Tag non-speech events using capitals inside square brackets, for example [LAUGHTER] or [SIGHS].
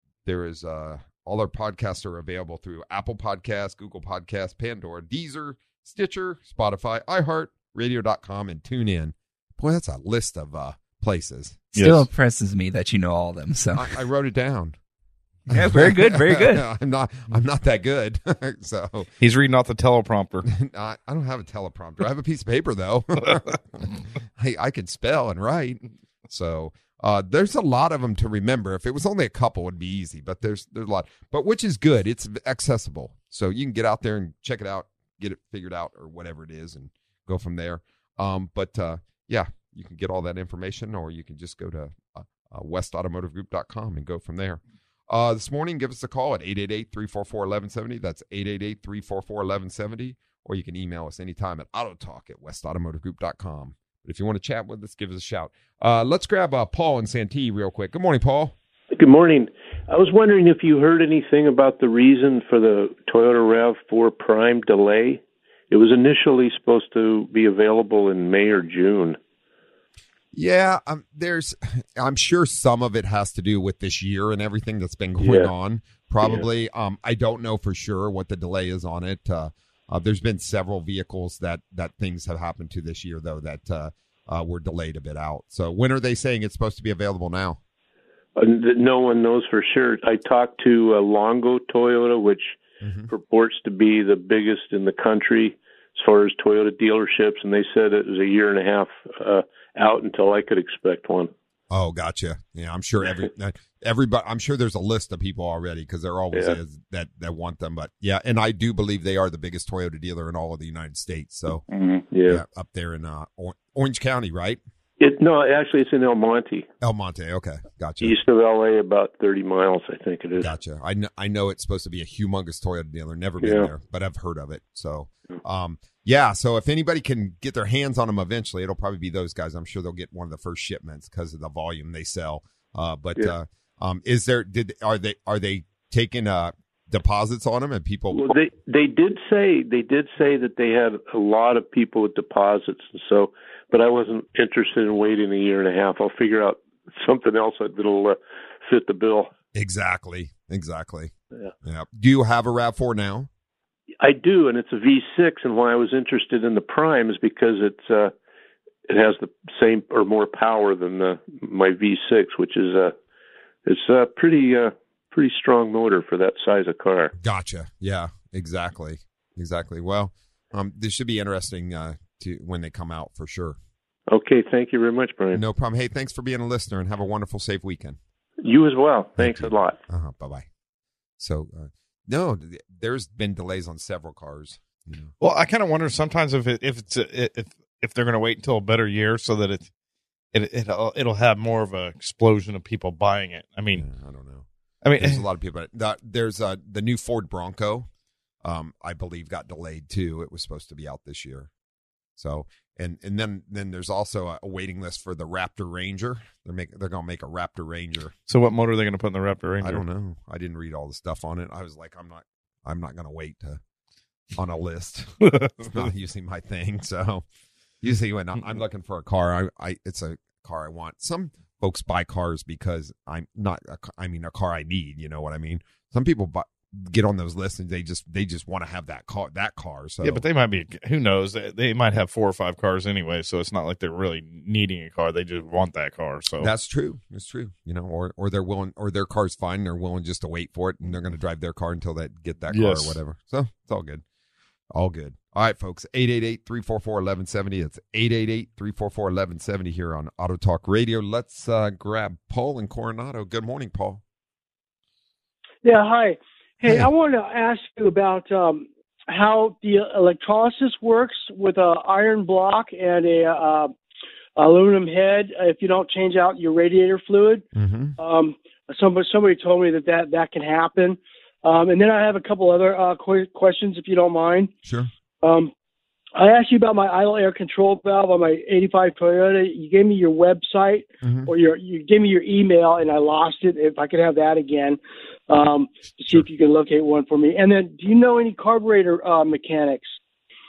there is uh all our podcasts are available through Apple Podcasts, Google Podcasts, Pandora, Deezer, Stitcher, Spotify, iHeart, Radio.com, and TuneIn. Boy, that's a list of uh, places. Still Yes. impresses me that you know all of them. So I, I wrote it down. [LAUGHS] yeah, very good, very good. [LAUGHS] I'm not. I'm not that good. [LAUGHS] so He's reading off the teleprompter. I, I don't have a teleprompter. I have a piece of paper though. I can spell and write. So uh, there's a lot of them to remember. If it was only a couple, it'd be easy. But there's there's a lot. But which is good. It's accessible, so you can get out there and check it out, get it figured out, or whatever it is, and go from there. Um, but uh, yeah, you can get all that information, or you can just go to uh, uh, westautomotivegroup.com and go from there. Uh, this morning, give us a call at 888-344-1170. That's 888-344-1170. Or you can email us anytime at autotalk at westautomotivegroup.com. But if you want to chat with us, give us a shout. Uh, let's grab uh, Paul and Santee real quick. Good morning, Paul. Good morning. I was wondering if you heard anything about the reason for the Toyota RAV4 Prime delay. It was initially supposed to be available in May or June. Yeah, um, there's. [SIGHS] I'm sure some of it has to do with this year and everything that's been going Yeah. on. Probably. Um, I don't know for sure what the delay is on it. Uh, uh, there's been several vehicles that that things have happened to this year though that uh, uh, were delayed a bit out. So when are they saying it's supposed to be available now? Uh, no one knows for sure. I talked to uh, Longo Toyota, which Mhm. purports to be the biggest in the country as far as Toyota dealerships, and they said it was a year and a half uh, out until I could expect one. Oh, gotcha. Yeah, I'm sure every [LAUGHS] uh, everybody. I'm sure there's a list of people already because there always Yeah. is that that want them. But yeah, and I do believe they are the biggest Toyota dealer in all of the United States. So Yeah. yeah, up there in uh, or- Orange County, right? It no, actually, it's in El Monte, El Monte. Okay, gotcha. east of LA, about thirty miles, I think it is. Gotcha. I know, I know it's supposed to be a humongous Toyota dealer. Never been Yeah. there, but I've heard of it. So, um, yeah. So if anybody can get their hands on them eventually, it'll probably be those guys. I'm sure they'll get one of the first shipments because of the volume they sell. Uh, but Yeah. uh, um, is there? Did are they are they taking uh deposits on them and people? Well, they they did say they did say that they had a lot of people with deposits, and so. But I wasn't interested in waiting a year and a half. I'll figure out something else that'll uh, fit the bill. Exactly. Exactly. Yeah. Yeah. Do you have a Rav Four now? I do, and it's a V6. And why I was interested in the Prime is because it's uh, it has the same or more power than the, my V6, which is a uh, it's a pretty uh, pretty strong motor for that size of car. Gotcha. Yeah. Exactly. Exactly. Well, um, this should be interesting uh, to when they come out for sure. Okay, thank you very much, Brian. No problem. Hey, thanks for being a listener and have a wonderful, safe weekend. You as well. Thanks Thank a lot. Uh-huh. Bye bye. So, uh, no, there's been delays on several cars. You know. Well, I kind of wonder sometimes if it, if it's a, if if they're going to wait until a better year so that it it it'll, it'll have more of a explosion of people buying it. I mean, Yeah, I don't know. I mean, There's a [LAUGHS] lot of people. The, there's uh, the new Ford Bronco, um, I believe, got delayed too. It was supposed to be out this year. So, and and then then there's also a, a waiting list for the Raptor Ranger. They're make they're gonna make a Raptor Ranger. so what motor are they going to put in the Raptor Ranger? I don't know. I didn't read all the stuff on it. I was like, I'm not I'm not gonna wait to on a list. [LAUGHS] it's not usually my thing. So usually when I'm looking for a car, I, I it's a car I want. Some folks buy cars because I'm not. A, I mean, a car I need. You know what I mean? Some people buy, get on those lists and they just they just want to have that car. That car. So Yeah, but they might be. Who knows? They, they might have four or five cars anyway, so it's not like they're really needing a car. They just want that car. So That's true. That's true. You know, or or they're willing, or their car's fine. They're willing just to wait for it, and they're going to drive their car until they get that car Yes. or whatever. So it's all good. All good. All right, folks. 888-344-1170. It's 888-344-1170 here on Auto Talk Radio. Let's uh, grab Paul in Coronado. Good morning, Paul. Yeah, hi. Hey. I wanted to ask you about um, how the electrolysis works with a iron block and a uh, aluminum head. If you don't change out your radiator fluid, Mm-hmm. um, somebody somebody told me that that, that can happen. Um, and then I have a couple other uh, que- questions, if you don't mind. Sure. Um, I asked you about my idle air control valve on my '85 Toyota. You gave me your website Mhm. or your you gave me your email and I lost it. If I could have that again, um, to see if you can locate one for me. And then, do you know any carburetor uh, mechanics?